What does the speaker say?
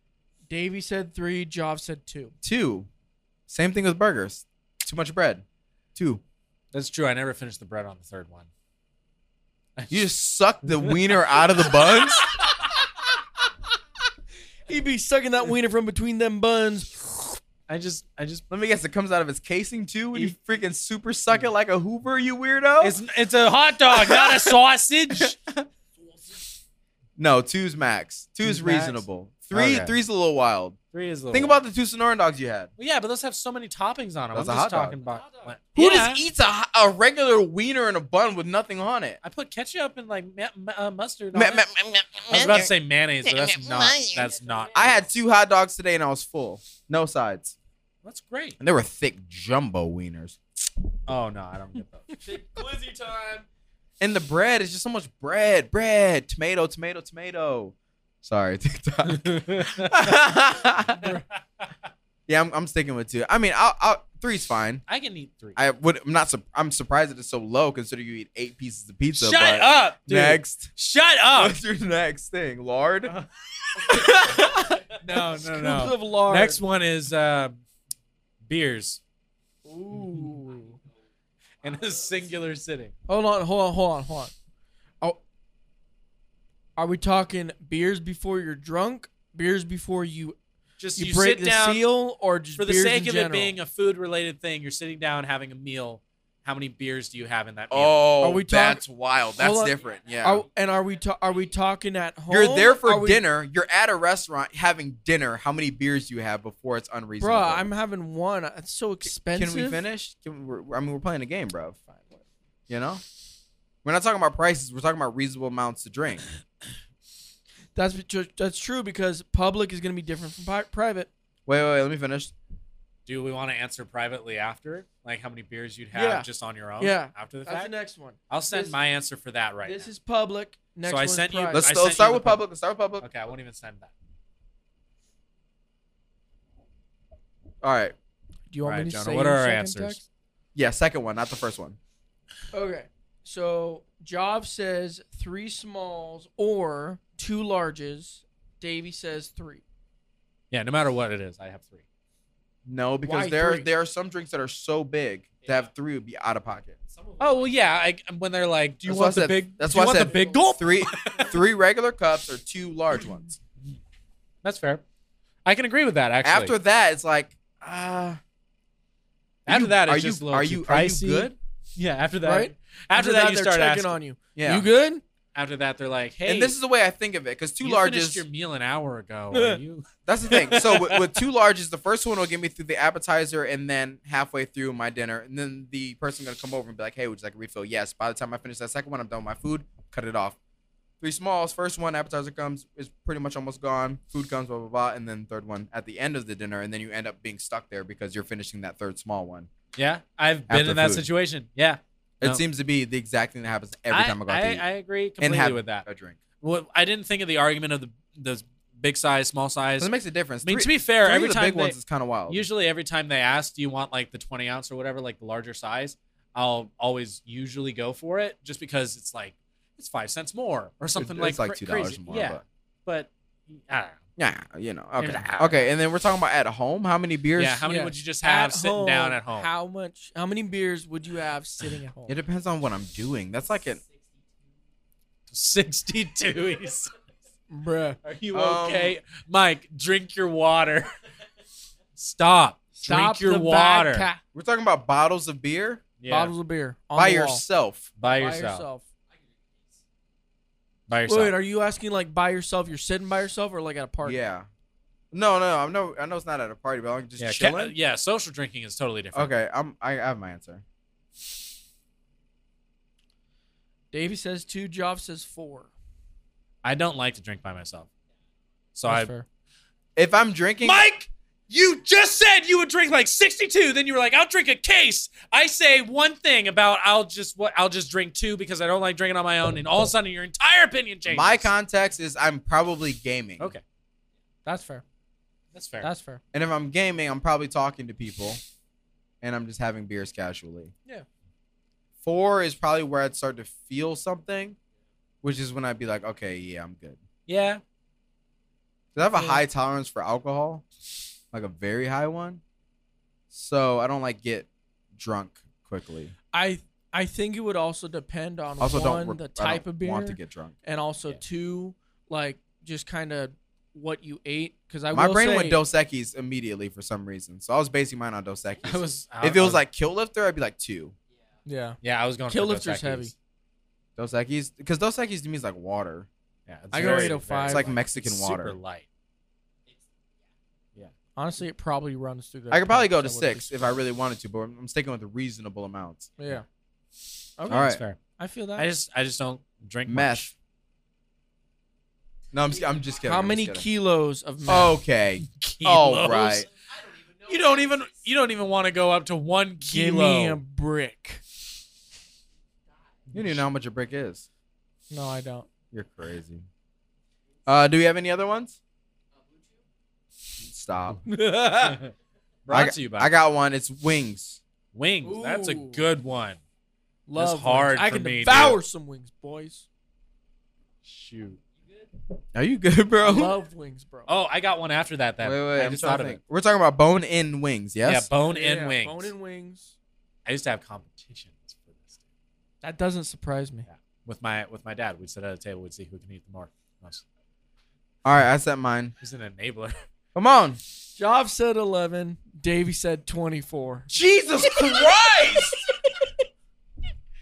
Davey said three. Job said two. Two. Same thing with burgers. Too much bread. Two. That's true. I never finished the bread on the third one. You just suck the wiener out of the buns. He'd be sucking that wiener from between them buns. I just, I just. Let me guess, it comes out of its casing too when you freaking super suck it like a Hoover, you weirdo. It's, it's a hot dog, not a sausage. no, two's max. Two's Two's max? reasonable. Three, Okay. three's a little wild. Three is a little Think about the two Sonoran dogs you had. Well, yeah, but those have so many toppings on them. That's I'm a hot just talking about. Who yeah, just eats a, a regular wiener in a bun with nothing on it? I put ketchup and like ma- ma- uh, mustard. On Ma- it. ma- I was about to say mayonnaise, but that's not. That's not. I had two hot dogs today and I was full. No sides. That's great. And they were thick jumbo wieners. Oh no, I don't get those. Glizzy time. And the bread is just so much bread, bread, tomato, tomato, tomato. Sorry, TikTok. yeah, I'm, I'm sticking with two. I mean, I'll, I'll, three's fine. I can eat three. I would. I'm not. sur- I'm surprised that it's so low, considering you eat eight pieces of pizza. Shut but up, dude. Next, Shut up. what's your next thing, lard? Uh, No, no, Scoops no. of lard. Next one is uh, beers Ooh. in a singular sitting. Hold on, hold on, hold on, hold on. Oh, are we talking beers before you're drunk? Beers before you Just you, you, break sit the down seal, or just for the beers sake in of it general? being a food related thing. You're sitting down having a meal. How many beers do you have in that meal? Oh, Are we talk- that's wild. That's Hold on. different. Yeah. Are, and are we ta- are we talking at home? You're there Are for we- dinner. You're at a restaurant having dinner. How many beers do you have before it's unreasonable? Bruh, I'm having one. It's so expensive. Can we finish? Can we, we're- I mean, we're playing a game, bro. You know, we're not talking about prices. We're talking about reasonable amounts to drink. That's because- that's true because public is going to be different from pri- private. Wait, wait, wait let me finish. Do we want to answer privately after? Like how many beers you'd have Yeah. just on your own? Yeah. After the That's fact? the next one. I'll send this- my answer for that right this now. is public. Next I one's sent you- private. Let's, sent let's you start the with public. public. Let's start with public. okay, I won't even send that. All right. Do you want Right, me to Jonah, say what your are our second answers? text? Yeah, second one, not the first one. Okay. So Job says three smalls or two larges. Davey says three. Yeah, no matter what it is, I have three. No, because Why there are three? there are some drinks that are so big to have three would be out of pocket. Oh well, yeah. I, when they're like, "Do you That's why I want the said- big? that's do you why I want the said big gulp?" Three three regular cups or two large ones. That's fair. I can agree with that. Actually, After that, it's like ah. after that, it's are you- just a little are too you- are you pricey. good? Yeah. After that, Right? after, that, you they're start checking asking. on you. yeah. You good? After that, they're like, "Hey, And this is the way I think of it because two you larges. finished your meal an hour ago. Are you? That's the thing. So with, with two larges, the first one will get me through the appetizer and then halfway through my dinner, and then the person gonna come over and be like, "Hey, would you like a refill?" Yes. By the time I finish that second one, I'm done with my food. Cut it off. Three smalls. First one, appetizer comes, is pretty much almost gone. Food comes, blah blah blah, and then third one at the end of the dinner, and then you end up being stuck there because you're finishing that third small one. Yeah, I've been After in that food. situation. Yeah, No. It seems to be the exact thing that happens every I, time I go out I, to eat I agree completely and have with that. a drink. Well, I didn't think of the argument of the those big size, small size. It I makes a difference. mean, Three- to be fair, three of every the time big they, ones is kind of wild. usually every time they ask, do you want like the 20 ounce or whatever, like the larger size, I'll always usually go for it just because it's like it's five cents more or something it's like cra- two dollars crazy. more. Yeah, but- but, I don't know. Yeah, you know. Okay. Yeah. Okay, and then we're talking about at home. How many beers? Yeah, how many Yeah. would you just have At sitting home, down at home? How much? How many beers would you have sitting at home? it depends on what I'm doing. That's like an 62. he says. Bruh. Are you Um, okay? Mike, drink your water. Stop. Stop drink your the water. vodka. we're talking about bottles of beer Yeah. Bottles of beer on by the wall. yourself. by, By yourself. yourself. By yourself. Wait, are you asking like by yourself? You're sitting by yourself or like at a party? Yeah. No, no, I'm no. I know it's not at a party, but I'm just yeah, ca- uh, chilling. yeah, social drinking is totally different. okay, I'm. I I have my answer. Davey says two. Joff says four. I don't like to drink by myself. So That's I fair. If I'm drinking, Mike, you just said you would drink like 62. Then you were like, I'll drink a case. I say one thing about I'll just what I'll just drink two because I don't like drinking on my own, and all of a sudden your entire opinion changes. my context is I'm probably gaming. Okay, That's fair. that's fair. That's fair. And if I'm gaming, I'm probably talking to people, and I'm just having beers casually. Yeah. Four is probably where I'd start to feel something, which is when I'd be like, okay, yeah, I'm good. yeah. Because I have a Yeah. high tolerance for alcohol, like a very high one. So I don't like get drunk quickly. I I think it would also depend on Also, one don't re- the I type don't of beer want to get drunk. and also Yeah. two like just kind of what you ate because I My will brain say, went Dos Equis immediately for some reason, so I was basing mine on Dos Equis. I was. I, if it was like Kill Lifter, I'd be like two Yeah, yeah, I was going. Kill for Dos Lifter's Equis. heavy. Dos Equis, because Dos Equis to me is like water. Yeah, it's I go very- 805. very It's like light. Mexican It's water. Super light. honestly, it probably runs through. the I could probably go to points, I would six if I really wanted to, but I'm sticking with a reasonable amount. be- Yeah. Okay. All That's right, fair. I feel that. I just, I just don't drink meth. No, I'm just, I'm just kidding. How I'm just many kidding. kilos of meth? Oh, Okay. Much. All Kilos. right. You don't even, you don't even want to go up to one give kilo. me a brick. You don't even know how much a brick is. No, I don't. You're crazy. Uh, do we have any other ones? Stop. Brought got- to you by I got one. It's wings. Wings. That's a Ooh. good one. Love hard Wings. I for can me, devour some wings, boys. Shoot. Are you good, bro? Love wings, bro. Oh, I got one after that. wait, Then wait. I I'm just trying thought to of think. it. We're talking about bone in wings. Yes. Yeah, bone in Yeah, wings. Bone and wings. I used to have competitions for this That doesn't surprise me. with my with my dad. We'd sit at a table. We'd see who can eat the more. Most. All right, I set mine. He's an enabler. Come on. Job said eleven. Davey said twenty-four. Jesus Christ,